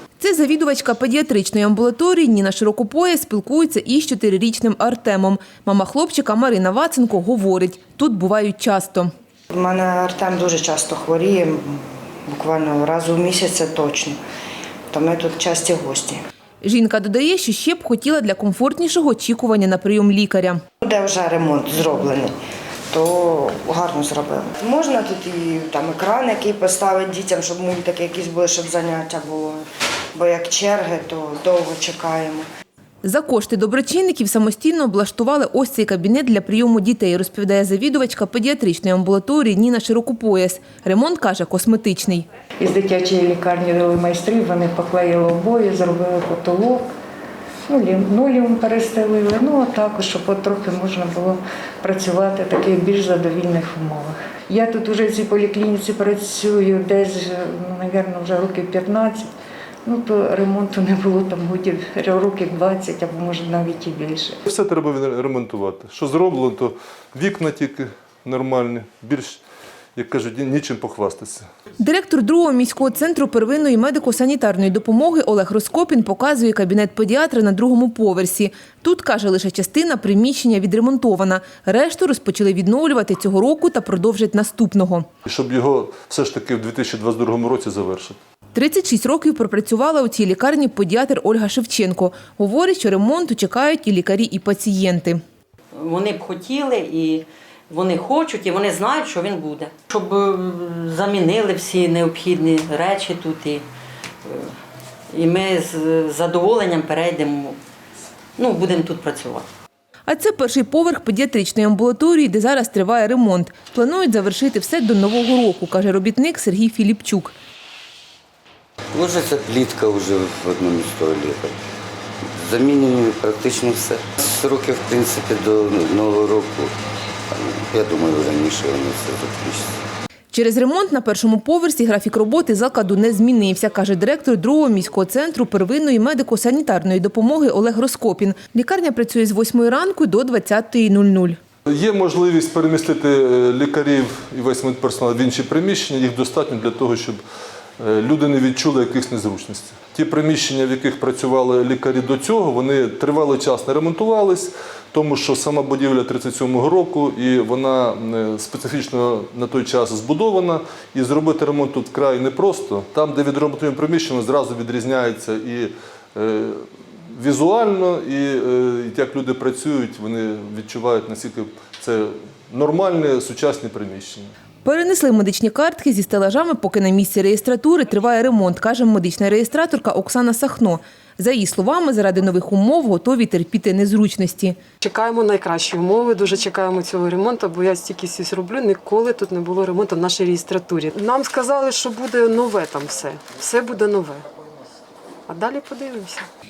Це завідувачка педіатричної амбулаторії Ніна Широкопоя спілкується із чотирирічним Артемом. Мама хлопчика Марина Ваценко говорить, тут бувають часто. У мене Артем дуже часто хворіє, буквально раз у місяць точно. То ми тут часті гості. Жінка додає, що ще б хотіла для комфортнішого очікування на прийом лікаря. Де вже ремонт зроблений, то гарно зробили. Можна тут і там екран, який поставити дітям, щоб мультики якісь були, щоб заняття було. Бо як черги, то довго чекаємо. За кошти доброчинників самостійно облаштували ось цей кабінет для прийому дітей, розповідає завідувачка педіатричної амбулаторії Ніна Широкопояс. Ремонт, каже, косметичний. Із дитячої лікарні дали майстрів, вони поклеїли обої, зробили потолок, ну, лінолеум перестелили. Ну, а також, щоб трохи можна було працювати в таких більш задовільних умовах. Я тут вже в цій поліклініці працюю десь, ну, мабуть, вже років 15. Ну, то ремонту не було там годів років 20 або може навіть і більше. Все треба ремонтувати. Що зроблено, то вікна тільки нормальні, більш, як кажуть, нічим похвастатися. Директор другого міського центру первинної медико-санітарної допомоги Олег Роскопін показує кабінет педіатра на другому поверсі. Тут, каже, лише частина приміщення відремонтована. Решту розпочали відновлювати цього року та продовжать наступного. Щоб його все ж таки в 2022 році завершити. 36 років пропрацювала у цій лікарні педіатр Ольга Шевченко. Говорить, що ремонту чекають і лікарі, і пацієнти. Вони б хотіли і вони хочуть, і вони знають, що він буде. Щоб е, замінили всі необхідні речі тут. І, е, і ми з задоволенням перейдемо, ну, будемо тут працювати. А це перший поверх педіатричної амбулаторії, де зараз триває ремонт. Планують завершити все до нового року, каже робітник Сергій Філіпчук. Ложиться плітка вже в одному з туалетів. Замінюємо практично все. Сроки, в принципі, до Нового року, я думаю, раніше воно все закінчиться. Через ремонт на першому поверсі графік роботи закладу не змінився, каже директор другого міського центру первинної медико-санітарної допомоги Олег Роскопін. Лікарня працює з 8 ранку до 20.00. Є можливість перемістити е, лікарів і весь медперсонал в інші приміщення. Їх достатньо для того, щоб люди не відчули якихось незручностей. Ті приміщення, в яких працювали лікарі до цього, вони тривалий час не ремонтувались, тому що сама будівля 37-го року і вона е, специфічно на той час збудована. І зробити ремонт тут вкрай непросто. Там, де відремонтуємо приміщення, зразу відрізняється і е, візуально, і е, як люди працюють, вони відчувають наскільки це нормальне сучасне приміщення. Перенесли медичні картки зі стелажами, поки на місці реєстратури триває ремонт, каже медична реєстраторка Оксана Сахно. За її словами, заради нових умов готові терпіти незручності. Чекаємо найкращі умови, дуже чекаємо цього ремонту, бо я стільки сісь роблю, ніколи тут не було ремонту в нашій реєстратурі. Нам сказали, що буде нове там все. Все буде нове. А далі подивимося.